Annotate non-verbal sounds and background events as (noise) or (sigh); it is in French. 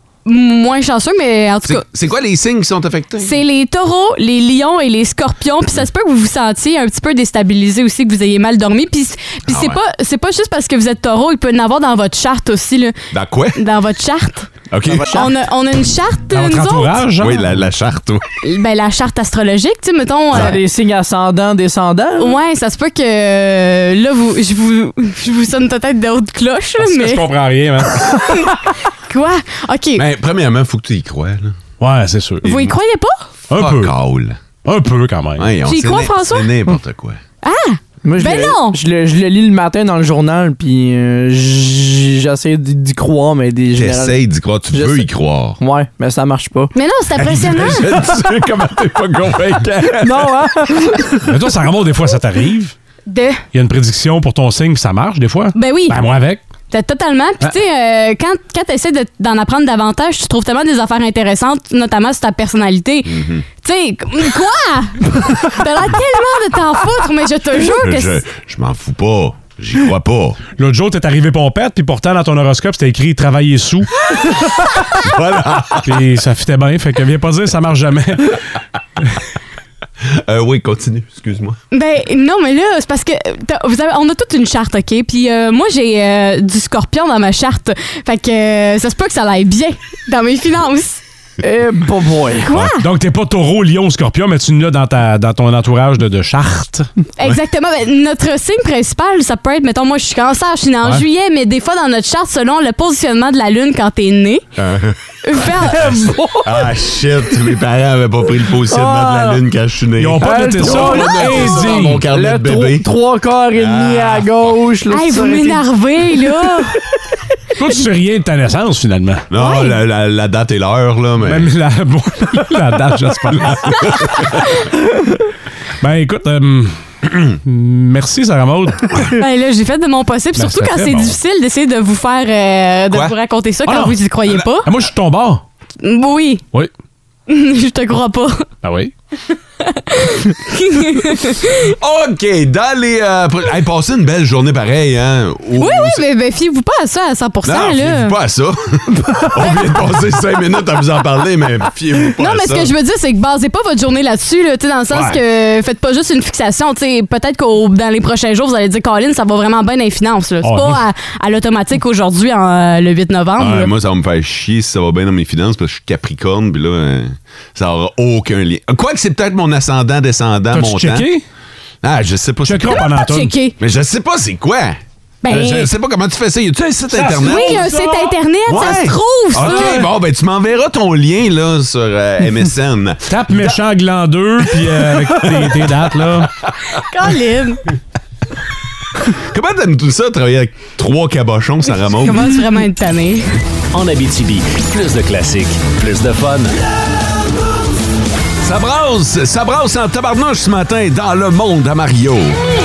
moins chanceux, mais en tout C'est- cas. C'est quoi les signes qui sont affectés? C'est les taureaux, les lions et les scorpions. Puis ça se peut que vous vous sentiez un petit peu déstabilisé aussi, que vous ayez mal dormi. Puis c- puis Ah c'est ouais. pas c'est pas juste parce que vous êtes taureau, il peut y en avoir dans votre charte aussi, là. Ben, Dans quoi? Dans votre charte. OK. On (laughs) a, on a une charte, Dans nous votre autres. entourage, genre? Oui, la, la charte, oui. Ben, la charte astrologique, tu sais, mettons. Ça euh, a des signes ascendants, descendants. ouais, ça se peut que euh, là, vous, je, vous, je vous sonne peut-être d'autres cloches, là, Parce que mais. je comprends rien, man. (laughs) Ben, Quoi? OK. Mais Ben, premièrement, faut que tu y (laughs) crois. Là. Ouais, c'est sûr. vous y croyez pas? Un Fuck peu. all. Un peu, quand même. Hey, on Tu y sait crois, n- François? C'est n'importe quoi. Moi, je Ben le, non! Je le, je le lis le matin dans le journal, puis euh, j- j'essaie d'y d'y croire, mais des général- J'essaie d'y croire. Tu Je veux sais. y croire. Ouais, mais ça marche pas. Mais non, c'est impressionnant. (laughs) Imagine-tu (laughs) comment t'es pas convaincant. (laughs) non, hein? Mais toi, ça remonte des fois, ça t'arrive. De. Il y a une prédiction pour ton signe, puis ça marche des fois. Ben oui. Ben moi avec. T'as totalement. Puis, Ah. tu sais, euh, quand, quand tu essaies d'en apprendre davantage, tu trouves tellement des affaires intéressantes, notamment sur ta personnalité. Mhm. Tu sais, qu- quoi? (laughs) T'as l'air tellement de t'en foutre, mais je te jure que. Je, c'est- je m'en fous pas. J'y crois pas. L'autre jour, t'es arrivé pompette, puis pourtant, dans ton horoscope, c'était écrit « Travailler sous voilà. ». (laughs) Puis ça fitait bien, fait que viens pas dire ça marche jamais. Euh, oui, continue. Excuse-moi. (laughs) Ben, non, mais là, c'est parce que. t'as- vous avez- on a toute une charte, OK? Puis, euh, moi, j'ai euh, du scorpion dans ma charte. Fait que euh, ça se peut que ça l'aille bien dans mes finances. Eh, bon boy. Donc, t'es pas taureau, lion, scorpion, mais tu l'as dans, ta, dans ton entourage de, de charte. Exactement. Ben, notre signe principal, ça peut être, mettons, moi, je suis cancer, je suis né en Ouais. juillet, mais des fois, dans notre charte, selon le positionnement de la Lune quand t'es né, Euh. faire- (laughs) Ah, shit. Mes parents avaient pas pris le positionnement Ah. de la lune quand je suis né. Ils ont Hein, pas Ah, noté le ça. taureau, là. non! Easy. dans mon carnet Le de bébé. Ah. tro- trois quarts et demi à gauche. Là, Hey, ça vous aurait été- m'énervez, (laughs) là! Toi, tu sais rien de ta naissance, finalement. Non, la, la- la date et l'heure, là, mais... (laughs) Même la, (laughs) bon, la date, j'espère. ben, écoute, euh, merci, Sarah Maud. ben là, j'ai fait de mon possible, Ben, surtout ça quand fait c'est bon. difficile d'essayer de vous faire, euh, de Quoi? vous raconter ça quand Ah non. vous y croyez pas. Ah, moi, je suis ton bord. Oui, Oui. (laughs) je te crois pas. Ben oui. OK, dans les... euh, pr- hey, passez une belle journée pareille, hein? Au- Oui, oui, mais ben, fiez-vous pas à ça à 100 Non, là. fiez-vous pas à ça. (laughs) On vient de passer cinq minutes à vous en parler, mais fiez-vous pas Non, à mais ça. ce que je veux dire, c'est que basez pas votre journée là-dessus, là, tu sais, dans le sens que faites pas juste une fixation. tu sais, Peut-être que dans les prochains jours, vous allez dire, Colin, ça va vraiment bien dans les finances. là. C'est Ah, pas moi, à, à l'automatique aujourd'hui, en, euh, le 8 novembre. Ah, là. moi, ça va me faire chier si ça va bien dans mes finances parce que je suis Capricorne, puis là, euh, ça aura aucun lien. Quoique, c'est peut-être mon ascendant, descendant, T'as-tu mon checké? Ah, je sais pas. c'est Checkera quoi. pendant Pas tout. checké. Mais je sais pas c'est quoi. Euh, Ben- Je, je sais pas comment tu fais ça. Y a-tu un site internet? Oui, il y a un Ça. site Internet, ça Ouais. se trouve, ça. OK, bon, ben tu m'enverras ton lien là sur euh, MSN. (laughs) Tape méchant glandeux, puis euh, avec tes, tes dates, là. Colin, Comment t'aimes tout ça, travailler avec trois cabochons, ça remonte? commence vraiment une tannée. En Abitibi, plus de classiques, plus de fun. Ça brasse, ça brasse en tabarnouche ce matin dans le monde à Mario.